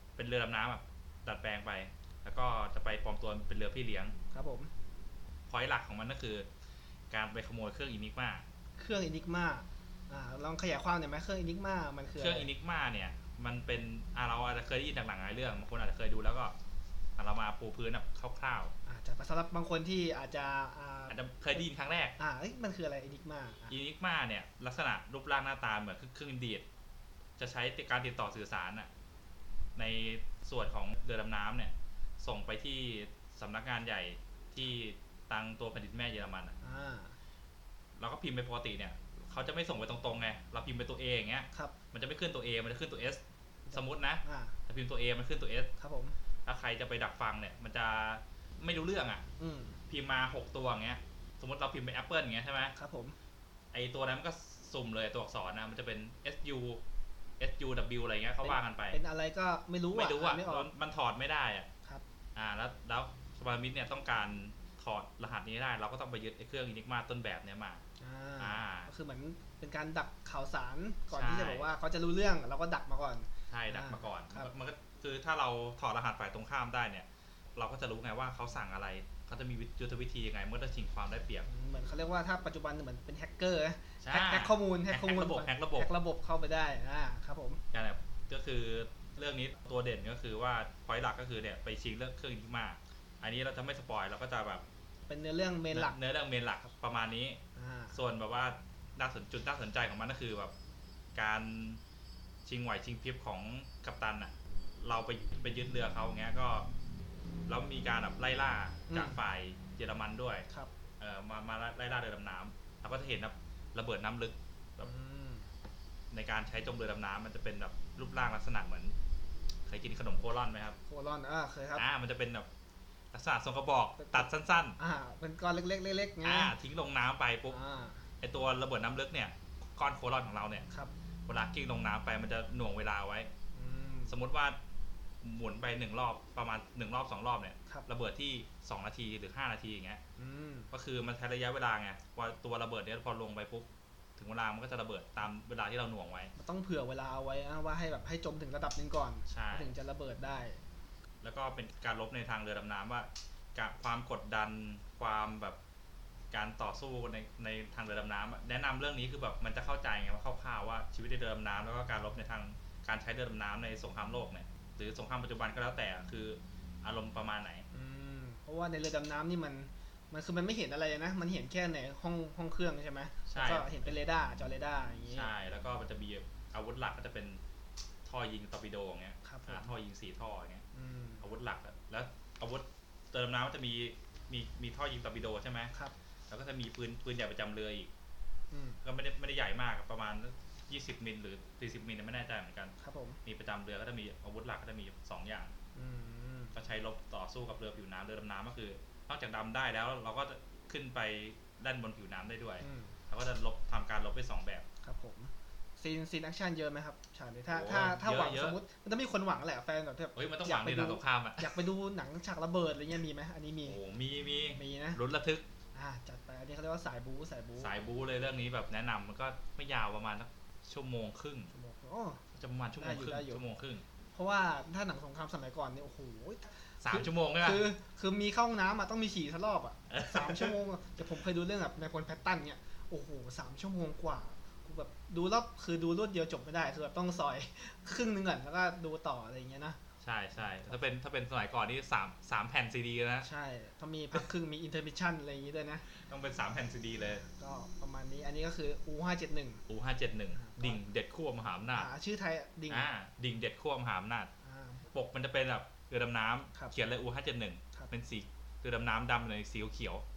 เป็นเรือดำน้ำแบบดัดแปลงไป แล้วก็จะไปปลอมตัวเป็นเรือพี่เลี้ยง ครับผม พอยหลักของมันก็คือ การไปขโมยเครื่องอินิกมา เครื่องอินิกมาอ่าลองขยายความหน่อยไหมเครื่องอินิกมามันคืออะเครื่อง ไร อินิกมาเนี่ยมันเป็นอ่ะเราอาจจะเคยได้ยินจากหนังหลายเรื่องบางคนอาจจะเคยดูแล้วก็อ่ะเรามาปูพื้นแบบคร่าว อาจจะสำหรับบางคนที่อาจจะอ่า ๆอาจจะเคยได้ยินครั้งแรก อ่าเอ้ยมันคืออะไรอินิกมา อินิกมาเนี่ยลักษณะรูปร่างหน้าตาเหมือนเครื่องดีดจะใช้การติดต่อสื่อสารน่ะในส่วนของเรือดำน้ำเนี่ยส่งไปที่สำนักงานใหญ่ที่ตังตัวแผ่นดินแม่เยอรมันอ่ะ อ่า เราก็พิมพ์ไปปกติเนี่ยเขาจะไม่ส่งไปตรงๆไงเราพิมพ์ไปตัวเองอย่างเงี้ย ครับ มันจะไม่ขึ้นตัว A มันจะขึ้นตัว S สมมตินะ อ่า ถ้าพิมพ์ตัว A มันขึ้นตัว S ครับผม ถ้าใครจะไปดักฟังเนี่ย มันจะไม่รู้เรื่องอะ่ะ อืม พิมพ์มาหกตัวอย่างเงี้ย สมมติเราพิมพ์เป็นแอปเปิลอย่างเงี้ยใช่ไหม ครับผม ไอตัวนั้นมันก็สุ่มเลยตัวอักษรนะมันจะเป็น S U S U W อะไรเงี้ยเขาว่ากันไป เป็นอะไรก็ไม่รู้อ่ะ ไม่รู้อ่ะ นไม่ออก มันมันถอดไม่ได้อ่ะ ครับ อ่าแล้วแล้วสปาร์มิดเนี่ยต้องการถอดรหัสนี้ให้ได้ เราก็ต้องไปยึดไอเครื่องอินิกมาต้นแบบเนี่ยมา อ่า อ่า ก็คือเหมือนเป็นการดักข่าวสารก่อน ใช่ ที่จะบอกว่าเขาจะรู้เรื่องเราก็ดักมาก่อน ใช่ดักมาก่อน ครับ มันก็คือถ้าเราถอดรหัสฝ่ายตรงข้ามได้เนี่ย เราก็จะรู้ไงว่าเขาสั่งอะไรเขาจะมียุทธวิธียังไงเมื่อจะชิงความได้เปรียบ เหมือนเขาเรียกว่าถ้าปัจจุบันเหมือนเป็นแฮกเกอร์นะ ใช่ แฮกแฮ็กข้อมูลแฮก แฮ็ก ข้อมูล ระบบ แฮ แฮ็ ก ก ระ ระ บบ บบ เข้าไปได้อ่าครับผม นั่นแหละก็คือเรื่องนี้ตัวเด่นก็คือว่าพอยหลักก็คือเนี่ยไปชิงเรื่องเครื่องอินทิมา อันนี้เราจะไม่สปอยเราก็จะแบบ เป็นเนื้อเรื่องเมนหลัก เนื้อเรื่องเมนหลักประมาณนี้ อ่า ส่วนแบบว่าน่าสนจุดน่าสนใจของมันก็คือแบบ การชิงไหวชิงพริบของกัปตันอ่ะ เราไปไปยึดเรือเขาอย่างเงี้ยก็แล้วมีการแบบไล่ล่าจาก อืม ฝ่ายเยอรมันด้วย ครับ เออมามาไล่ล่าเรือดำน้ำเราก็จะเห็นแบบระเบิดน้ำลึก อืม ในการใช้จมเรือดำน้ำมันจะเป็นแบบรูปร่างลักษณะเหมือนเคยกินขนมโคลอนไหมครับ โคลอนอ่าเคยครับ อ่ามันจะเป็นแบบลักษณะทรงกระบอกตัดสั้น อ่า เป็นก้อนเล็กๆเล็กๆ ๆ ไง อ่าทิ้งลงน้ำไปปุ๊บ อ่า ไอตัวระเบิดน้ำลึกเนี่ยก้อนโคลอนของเราเนี่ย ครับ เวลากิ้งลงน้ำไปมันจะหน่วงเวลาไว้ อืม สมมติว่าหมุนไปหนึ่งรอบประมาณหนึ่งรอบสองรอบเนี่ย ครับ ระเบิดที่สองนาทีหรือห้านาทีอย่างเงี้ย อืม ก็คือมันใช้ระยะเวลาไงว่าตัวระเบิดเนี่ยพอลงไปปุ๊บถึงเวลามันก็จะระเบิดตามเวลาที่เราหน่วงไว้ มันต้องเผื่อเวลาเอาไว้นะว่าให้แบบให้จมถึงระดับหนึ่งก่อน ใช่ ถึงจะระเบิดได้ แล้วก็เป็นการลบในทางเรือดำน้ำว่าการความกดดันความแบบการต่อสู้ในในทางเรือดำน้ำอะแนะนำเรื่องนี้คือแบบมันจะเข้าใจไงว่าคร่าวๆว่าชีวิตในเรือดำน้ำแล้วก็การลบในทางการใช้เรือดำน้ำในสงครามโลกเนี่ยหรือสงครามปัจจุบันก็แล้วแต่คืออารมณ์ประมาณไหน อืมเพราะว่าในเรือดำน้ำนี่มันมันคือมันไม่เห็นอะไรนะ มันเห็นแค่ในห้องห้องเครื่องใช่ไหม ใช่ แล้วก็เห็นเป็นเรดาร์จอเรดาร์อย่างงี้ ใช่ แล้วก็มันจะมีอาวุธหลักก็จะเป็นท่อยิงตอร์ปิโดอย่างเงี้ย ครับผม อ่าท่อยิงสี่ท่ออย่างเงี้ย อืม อาวุธหลักอะแล้วอาวุธเติมน้ำมันจะมีมีมีท่อยิงตอร์ปิโดใช่ไหม ครับ แล้วก็จะมีปืนปืนใหญ่ประจำเรืออีก อืม ก็ไม่ได้ไม่ได้ใหญ่มากอะประมาณ 20 มิลหรือ 40 มิลไม่แน่ใจเหมือนกัน ครับผม มีประจำเรือก็จะมีอาวุธหลักก็จะมี 2 อย่าง อืม ก็ใช้รบต่อสู้กับเรือผิวน้ำเรือดำน้ำก็คือนอกจากดำได้แล้วเราก็จะขึ้นไปด้านบนผิวน้ำได้ด้วย อืม เราก็จะลบทำการลบไปสองแบบ ครับผมซีนซีนแอคชั่นเยอะไหมครับฉากนี้ถ้า โอ้ ถ้าถ้าหวัง เยอะ สมมติมันต้องมีคนหวังแหละแฟนแบบที่แบบ เฮ้ยมันต้องห ยา วั ก ง ไป ใน ดู ทางสงครามอ่ะ อยากไปดูหนังฉากระเบิดอะไรเงี้ยมีไหมอันนี้มี โอ้โหมีมี มีนะ ลุ้นระทึก อ่าจัดไปอันนี้เขาเรียกว่าสายบู๊สายบู๊ สายบู๊เลยเรื่องนี้แบบแนะนำมันก็ไม่ยาวประมาณสักชั่วโมงครึ่ง ชั่วโมงโอ้ จะประมาณชั่วโมงครึ่ง ได้อยู่ได้อยู่ ชั่วโมงครึ่ง เพราะว่าถ้าหนังสงครามสมัยก่อนเนี่ยโอ้โห สามชั่วโมงใช่ไหม คือคือมีเข้าห้องน้ำอ่ะต้องมีฉี่สักรอบอ่ะสามชั่วโมงอะแต่ผมเคยดูเรื่องแบบนายพลแพตตันเนี่ยโอ้โหสามชั่วโมงกว่ากูแบบดูรอบคือดูรวดเดียวจบไม่ได้คือแบบต้องซอย ครึ่งหนึงก่อนแล้วก็ดูต่ออะไรอย่างเงี้ยนะ ใช่ใช่ถ้าเป็นถ้าเป็นสมัยก่อนนี่สามสามแผ่นซีดีนะ ใช่ต้องมีพักครึ่งมีอินเทอร์มิชชั่นอะไรอย่างงี้ด้วยนะ ต้องเป็นสามแผ่นซีดีเลย ก็ประมาณนี้อันนี้ก็คือ U ห้าเจ็ดหนึ่ง อูห้าเจ็ดหนึ่ง ครับ ดิ่งเด็ดขั้วมหาอำนาจ ชื่อไทยดิง อ่าดิ่งเด็ดขั้วมหาอำนาจ อ่า ปกมันจะเป็นแบบเรือดำน้ ครั ำ บ เขียนเลยอูห้าเจ็ดหนึ่ง ครับ เป็นสีเรือดำน้ำดำเลยสีเขียว